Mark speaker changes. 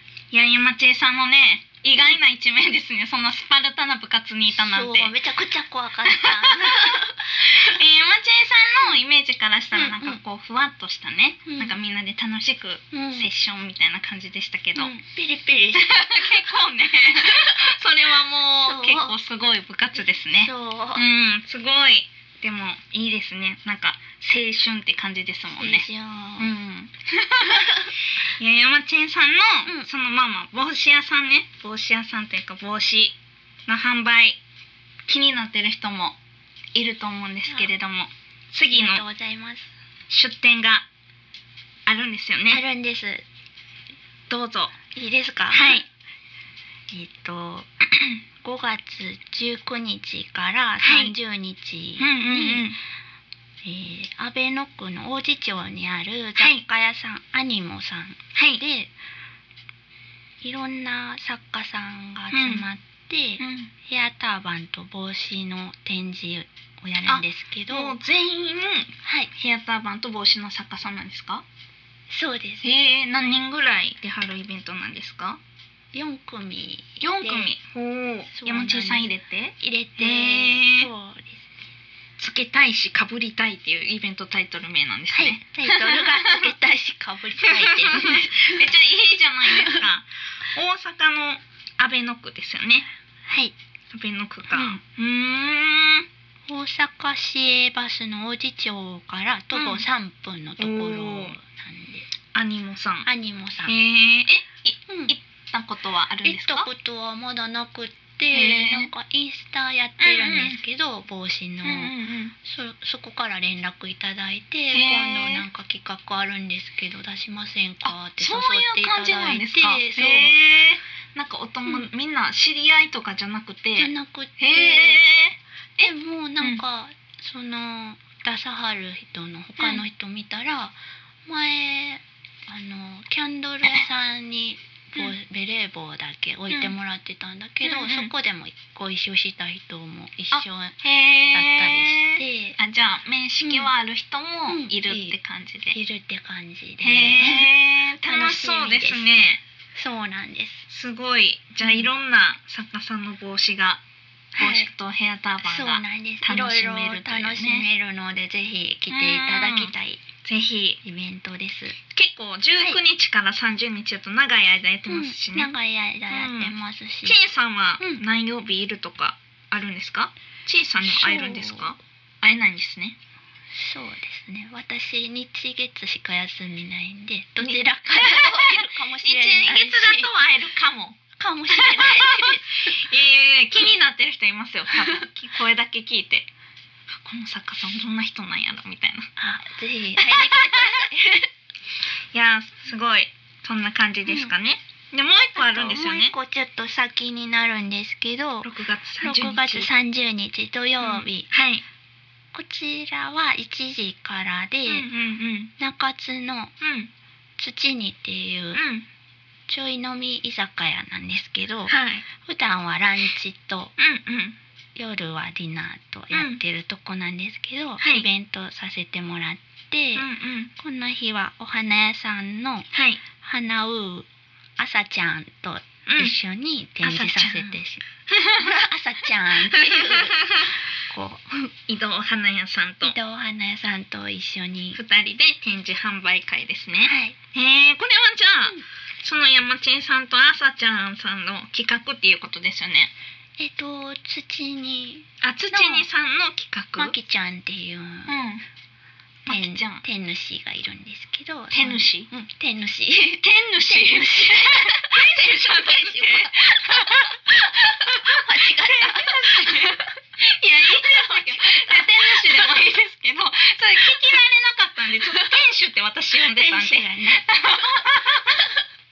Speaker 1: いや山千恵さんもね意外な一面ですねそんなスパルタな部活にいたなんて
Speaker 2: そうめちゃくちゃ怖かった
Speaker 1: えー山千恵さんのイメージからしたらなん
Speaker 2: うんう
Speaker 1: かこ
Speaker 2: ん
Speaker 1: うふわっとしたね、
Speaker 2: うん
Speaker 1: なんかみんなで楽しく
Speaker 2: うん
Speaker 1: セッションみたいな感じでしたけど、
Speaker 2: うんピリピリして
Speaker 1: 結構 ねそれはもう
Speaker 2: そう
Speaker 1: 結構すごい部活ですね
Speaker 2: そう
Speaker 1: うんすごいでもいいですねなんか青春って感じですもんね
Speaker 2: ですよ
Speaker 1: うん いや山ちんさんの、
Speaker 2: うん
Speaker 1: そのまあまあ帽子屋さんね帽子屋さんというか帽子の販売気になってる人もいると思うんですけれども、
Speaker 2: あり
Speaker 1: 次
Speaker 2: がとう
Speaker 1: の
Speaker 2: ございます
Speaker 1: 出店があるんですよ
Speaker 2: あ
Speaker 1: ね
Speaker 2: るんです
Speaker 1: どうぞ
Speaker 2: いいですか
Speaker 1: はい
Speaker 2: えっと 5月19日から
Speaker 1: はい
Speaker 2: 30日
Speaker 1: うんうんう
Speaker 2: に
Speaker 1: ん
Speaker 2: えー阿倍野区の王子町にある雑
Speaker 1: はい
Speaker 2: 貨屋さん、アニモさん
Speaker 1: はい
Speaker 2: でいろんな作家さんが集まっ
Speaker 1: うん
Speaker 2: て、ヘアターバンと帽子の展示をやるんですけど
Speaker 1: もう全員
Speaker 2: はい
Speaker 1: ヘアターバンと帽子の作家さんなんですか
Speaker 2: そうです
Speaker 1: えー、何人ぐらいでハるイベントなんですか
Speaker 2: 4組
Speaker 1: 四組ほう
Speaker 2: そうな
Speaker 1: 山
Speaker 2: んです
Speaker 1: 中さん入れて
Speaker 2: 入れて
Speaker 1: へー
Speaker 2: そうで
Speaker 1: つ
Speaker 2: す
Speaker 1: けたいしかぶりたいっていうイベントタイトル名なんです
Speaker 2: はい
Speaker 1: ね、
Speaker 2: タイトルがつけたいしかぶりたいで
Speaker 1: す
Speaker 2: す
Speaker 1: めっちゃいいじゃないですか 大阪の阿倍野区ですよね
Speaker 2: はい
Speaker 1: 阿倍野区か
Speaker 2: うん
Speaker 1: うーん
Speaker 2: 大阪市営バスの王子町から徒
Speaker 1: うん
Speaker 2: 歩3分のところなん
Speaker 1: お
Speaker 2: で、
Speaker 1: ーアニモさん
Speaker 2: アニモさん、
Speaker 1: えー、えい
Speaker 2: うん
Speaker 1: 行ったことはあるん
Speaker 2: 行
Speaker 1: で
Speaker 2: っ
Speaker 1: す
Speaker 2: た
Speaker 1: か
Speaker 2: ことはまだなくって
Speaker 1: へー
Speaker 2: なんかインスタやってるんですけど、帽子の、
Speaker 1: うん
Speaker 2: そそこから連絡いただいて、
Speaker 1: へー
Speaker 2: 今度なんか企画あるんですけど出しませんかって誘っていただいてそう
Speaker 1: へーなんかお友、
Speaker 2: うん
Speaker 1: みんな知り合いとかじゃなくて
Speaker 2: じゃなくて
Speaker 1: へえ
Speaker 2: でもうなんか、その出さはる人の他の人見たら、前あのキャンドル屋さんにこう、
Speaker 1: うん
Speaker 2: ベレー帽だけ置いてもらってたんだけど、
Speaker 1: うんうん
Speaker 2: そこでもご一緒した人も一緒だっ
Speaker 1: へえ
Speaker 2: たりして、
Speaker 1: あじゃあ面識はある人もいるって感じで、
Speaker 2: いるって感じで、
Speaker 1: へえ
Speaker 2: 楽
Speaker 1: 楽し
Speaker 2: し
Speaker 1: そう
Speaker 2: み
Speaker 1: で
Speaker 2: ですす
Speaker 1: ね
Speaker 2: そうなんです。
Speaker 1: すごいじゃあいろんな作家さんの帽子が帽子とヘアター
Speaker 2: そう
Speaker 1: バンが、
Speaker 2: なんです。いろ
Speaker 1: 楽
Speaker 2: い
Speaker 1: し
Speaker 2: ろ
Speaker 1: めるというね
Speaker 2: 楽しめるので、ぜひ来ていただきたい
Speaker 1: ぜひ
Speaker 2: イベントです。
Speaker 1: 結構19日から30日だと長い間やってますしね、
Speaker 2: 長い間やってますし、
Speaker 1: ちえさんは
Speaker 2: うん
Speaker 1: 何曜日いるとかあるんですかちえさんには会えるんですか会えないんですね
Speaker 2: そうですね。私日月しか休みないんで、どちらかだといるかもし
Speaker 1: 日
Speaker 2: れないし、
Speaker 1: 月だと会えるかも
Speaker 2: かもしれないです。
Speaker 1: ええ気になってる人いますよ 多分声だけ聞いてあこの作家さんどんな人なんやろみたいな
Speaker 2: あ、ぜひ入り
Speaker 1: いやーすごいそんな感じですかね、でもう一個あるんですよね
Speaker 2: もう一個ちょっと先になるんですけど、
Speaker 1: 6月30日
Speaker 2: 6月30日土曜日、
Speaker 1: うんはい
Speaker 2: こちらは1時からで、
Speaker 1: うんうん
Speaker 2: 中津の
Speaker 1: うん
Speaker 2: 土にってい
Speaker 1: う
Speaker 2: う
Speaker 1: んうん
Speaker 2: ちょい飲み居酒屋なんですけど、
Speaker 1: はい
Speaker 2: 普段はランチと
Speaker 1: うんうん
Speaker 2: 夜はディナーとやってるとこなんですけど、
Speaker 1: はい
Speaker 2: イベントさせてもらって、
Speaker 1: うんうん
Speaker 2: この日はお花屋さんの
Speaker 1: はい
Speaker 2: 花うあさちゃんと
Speaker 1: うん
Speaker 2: 一緒に展示させてし、あさちゃんっていうこ
Speaker 1: 移動花屋さん と
Speaker 2: う伊藤お花屋さんと一緒に、
Speaker 1: 二人で展示販売会ですね、
Speaker 2: はい、
Speaker 1: えー、これはじゃあ、
Speaker 2: うん
Speaker 1: その山千さんとあさちゃんさんの企画っていうことですよね
Speaker 2: えっと土に
Speaker 1: あ土にさんの企画
Speaker 2: まきちゃんっていう
Speaker 1: うんまきちゃん
Speaker 2: 天主がいるんですけど
Speaker 1: 天主
Speaker 2: うん天
Speaker 1: 天主
Speaker 2: 主
Speaker 1: 天
Speaker 2: 天主
Speaker 1: 主じゃなくて
Speaker 2: 間違った
Speaker 1: いやいいですよ天主でもいいですけどそれ聞き慣れなかったんでちょっと天主って私呼んで
Speaker 2: 天
Speaker 1: たん
Speaker 2: 主
Speaker 1: で
Speaker 2: がね